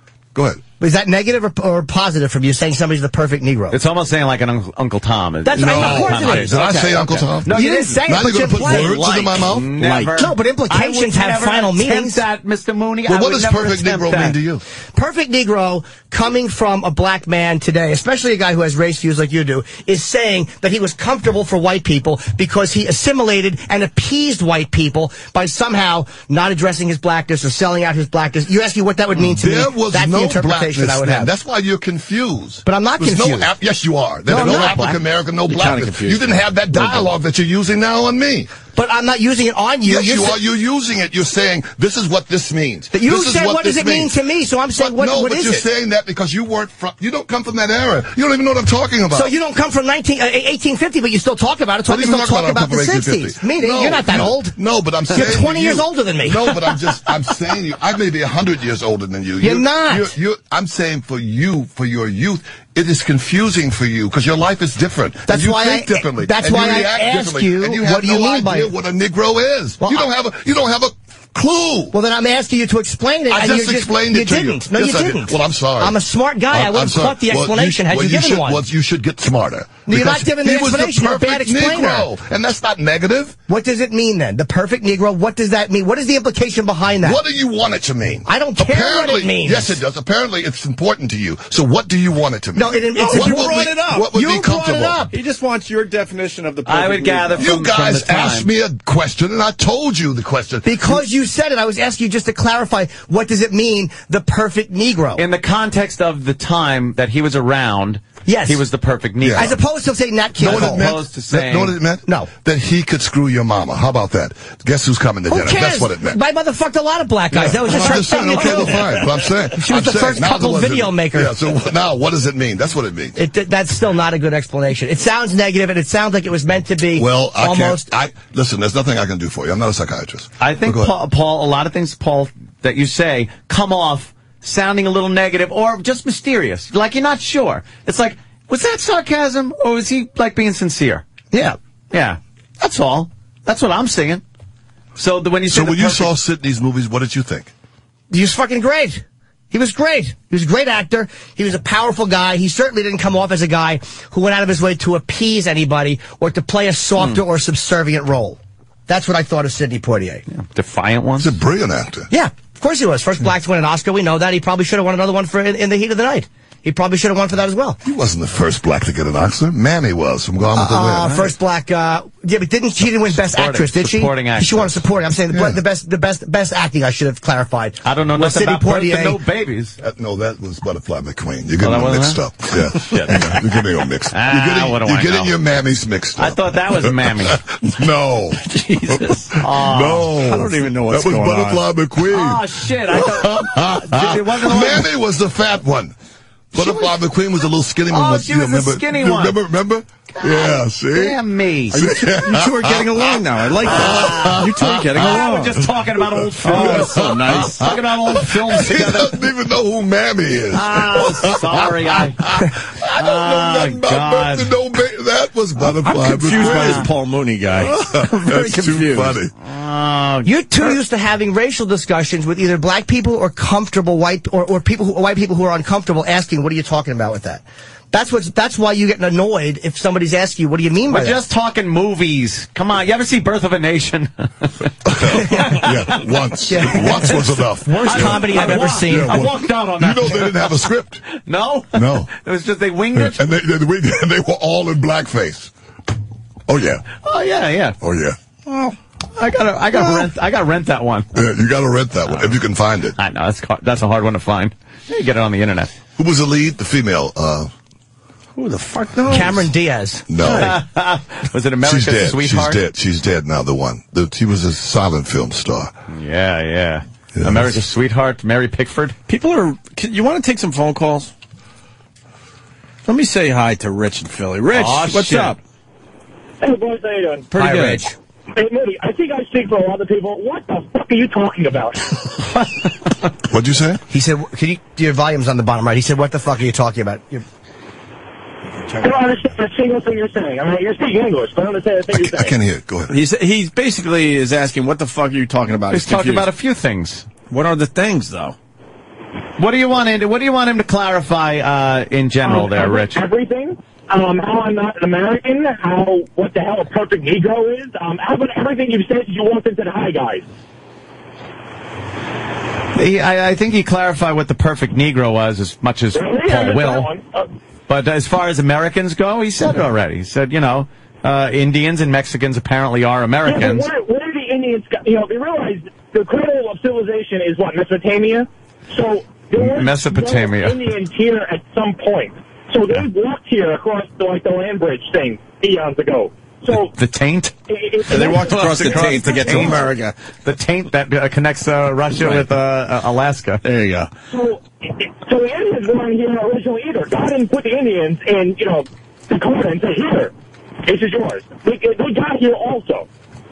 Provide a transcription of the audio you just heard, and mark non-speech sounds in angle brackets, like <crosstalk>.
go ahead. Is that negative or, or positive from you saying somebody's the perfect Negro? It's almost saying like an Uncle, Uncle Tom. That's- No, of course it is. Did I Okay, say Uncle. Tom? No, you didn't say it, Now you're gonna put words into my mouth. Never. No, but implications have final meanings. That, Mr. Mooney. Well, what does perfect Negro that. mean to you? Perfect Negro, coming from a black man today, especially a guy who has race views like you do, is saying that he was comfortable for white people because he assimilated and appeased white people by somehow not addressing his blackness or selling out his blackness. You ask me what that would mean to There me. was That's no the interpretation blackness I would have. That's why you're confused. But I'm not There's confused. No, yes, you are. There's No, no, African American, no You're kinda blackness. confused. You didn't have that dialogue that you're using now on me. But I'm not using it on you. Yes, You're you are. You're using it. You're saying this is what this means. But you this is said, what does this it mean to me? So I'm saying, But what- no, what but you're saying that because you weren't from. You don't come from that era. You don't even know what I'm talking about. So you don't come from 19, uh, 1850, but you still talk about it. So What I are can you still talking talk about, about? the I'm from 60s. 1850? Meaning, No, you're not that no, old. No, but I'm You're 20 to years older than me. No, but I'm just I'm saying you. I may be hundred years older than you. <laughs> You're not. You're, you're, I'm saying for you, for your youth, it is confusing for you because your life is different. That's you why think I- eh, differently. that's why you I differently, you, And you have what do you no mean by it? what a Negro is. Well, you don't I- have a. You don't have a clue. Well, then I'm asking you to explain it. I just explained you it to you. didn't. No, Yes, you I did. didn't. Well, I'm sorry. I'm a smart guy. I I'm- would I'm have caught the Well, explanation you, had well, you, given should, one. Well, you should get smarter. No, you're not giving the he was explanation. You're a bad perfect explainer. Negro, and that's not negative. What does it mean then? The perfect Negro. What does that mean? What is the implication behind that? What do you want it to mean? I don't care what it Apparently- means. Yes, it does. Apparently, it's important to you. So, what do you want it to mean? No, it- it's what you important. would brought be, it up. What would You be brought it up. He just wants your definition of the. I perfect would gather Negro. You guys from the time. asked me a question, and I told you the question. Because you said it, I was asking you just to clarify. What does it mean? The perfect Negro. In the context of the time that he was around, Yes. he was the perfect Negro. Yeah. As opposed to saying Nat King know what Cole. it meant? opposed to That- saying- know what it meant? No. That he could screw your mama. How about that? Guess who's coming to Who dinner? cares? That's what it meant. My mother fucked a lot of black guys. That was just I'm her just saying, thing to okay, do. well, fine. But I'm saying She was I'm the saying, first couple what does it- video maker. Yeah. So now, what does it mean? That's what it means. It, that's still not a good explanation. It sounds negative, and it sounds like it was meant to be well, I almost. can't. I listen. There's nothing I can do for you. I'm not a psychiatrist. I think Paul. Paul, a lot of things, Paul, that you say come off sounding a little negative or just mysterious. Like you're not sure. It's like, was that sarcasm or was he like being sincere? yeah. Yeah, that's all. That's what I'm seeing. So the, when you say So the when you saw Sidney's movies, what did you think? He was fucking great. He was great. He was a great actor. He was a powerful guy. He certainly didn't come off as a guy who went out of his way to appease anybody or to play a softer hmm. or subservient role. That's what I thought of Sidney Poitier. Yeah. defiant one. He's a brilliant actor. Of course he was. First hmm. black to win an Oscar. We know that. He probably should have won another one for in, in the heat of the night. He probably should have won for that as well. He wasn't the first black to get an Oscar. Mammy was from Gone with the Uh, Wind. first black. Uh, yeah, but didn't she didn't win best Supporting- actress? Did she? supporting actress. She won actress. supporting. I'm saying the, Yeah. the best, the best, best acting. I should have clarified. I don't know was nothing Sidney about birth Poitier. no babies. Uh, no, that was Butterfly McQueen. You're Oh, getting that them mixed wasn't up. <laughs> Yeah, you're getting them mixed. Ah, you're getting, what do you're I getting know? your mammies mixed up. I thought that was Mammy. <laughs> no, Jesus. Oh, <laughs> no. I don't even know what's that was going on. Butterfly McQueen. oh shit! I thought it wasn't. Mammy was the fat one. Butterfly McQueen was a little skinny one. Oh, she you was the remember, skinny you one. Remember? Remember? Yeah. See. Damn me! You two, you two are getting along now. I like that. You two are getting Ah, along. we're just talking about old films. Oh, that's so nice. <laughs> Talking about old films He together. doesn't even know who Mammy is. Oh, sorry, I. <laughs> I don't know nothing about God. birth and no ba- That was Butterfly I'm confused by this Paul Mooney guy. <laughs> That's too confused. funny. Oh, You're too used to having racial discussions with either black people or comfortable white or, or people who, white people who are uncomfortable asking, "What are you talking about with that?" That's what's that's why you get annoyed if somebody's asking you, "What do you mean by we're that?" just talking movies. Come on, you ever see Birth of a Nation? <laughs> yeah, once. Yeah. Once was enough. Worst Yeah. comedy I've ever walked- seen. I walked out on that. You know they didn't have a script. <laughs> no, No. <laughs> it was just they winged it. And they, they, we- they were all in blackface. Oh, yeah. Oh yeah, yeah. Oh, yeah. Oh. I gotta, I gotta rent, I gotta rent that one. Yeah, you got to rent that one if you can find it. I know that's that's a hard one to find. You get it on the internet. Who was the lead? The female. Uh, Who the fuck knows? Cameron Diaz. no. <laughs> Was it America's She's dead. Sweetheart? She's dead. She's dead now, the one. The, she was a silent film star. Yeah, yeah. Yeah. America's Sweetheart, Mary Pickford. People are. Can, you want to take some phone calls? Let me say hi to Rich in Philly. Rich, Aw, what's shit. up? Hey, boys, how you doing? Pretty Hi, good. Rich. Hey, Moody, I think I speak for a lot of people. What the fuck are you talking about? <laughs> What'd you say? He said, "Can you? Your volume's on the bottom right." He said, "What the fuck are you talking about?" You're, I don't understand a single thing you're saying. I mean, you're speaking English, but I don't understand a thing I, you're ca- I can't hear it. Go ahead. He's he basically is asking, "What the fuck are you talking about?" He's talking about a few things. What are the things, though? What do you want him? To, what do you want him to clarify uh, in general, Um, there, every- Rich? Everything. Um, how I'm not an American. How what the hell a perfect Negro is. Um, how about everything you've said? You walked into the hi guys. He, I, I think he clarified what the perfect Negro was as much as Really? Paul missed that will. one. Uh, But as far as Americans go, he said it already. He said, you know, uh, Indians and Mexicans apparently are yeah, Americans. where, where the Indians? You know, they realize the cradle of civilization is what Mesopotamia. So there were Mesopotamia. Indians here at some point. So they walked here across the, like the land bridge thing eons ago. So The taint? it- it's And they walked across the Across taint to get to taint. America. The taint that uh, connects uh, Russia Right. with uh, uh, Alaska. There you go. So, so the Indians weren't here originally either. God didn't put the Indians in, you know, Dakota and say, here, this is yours. They, they got here also.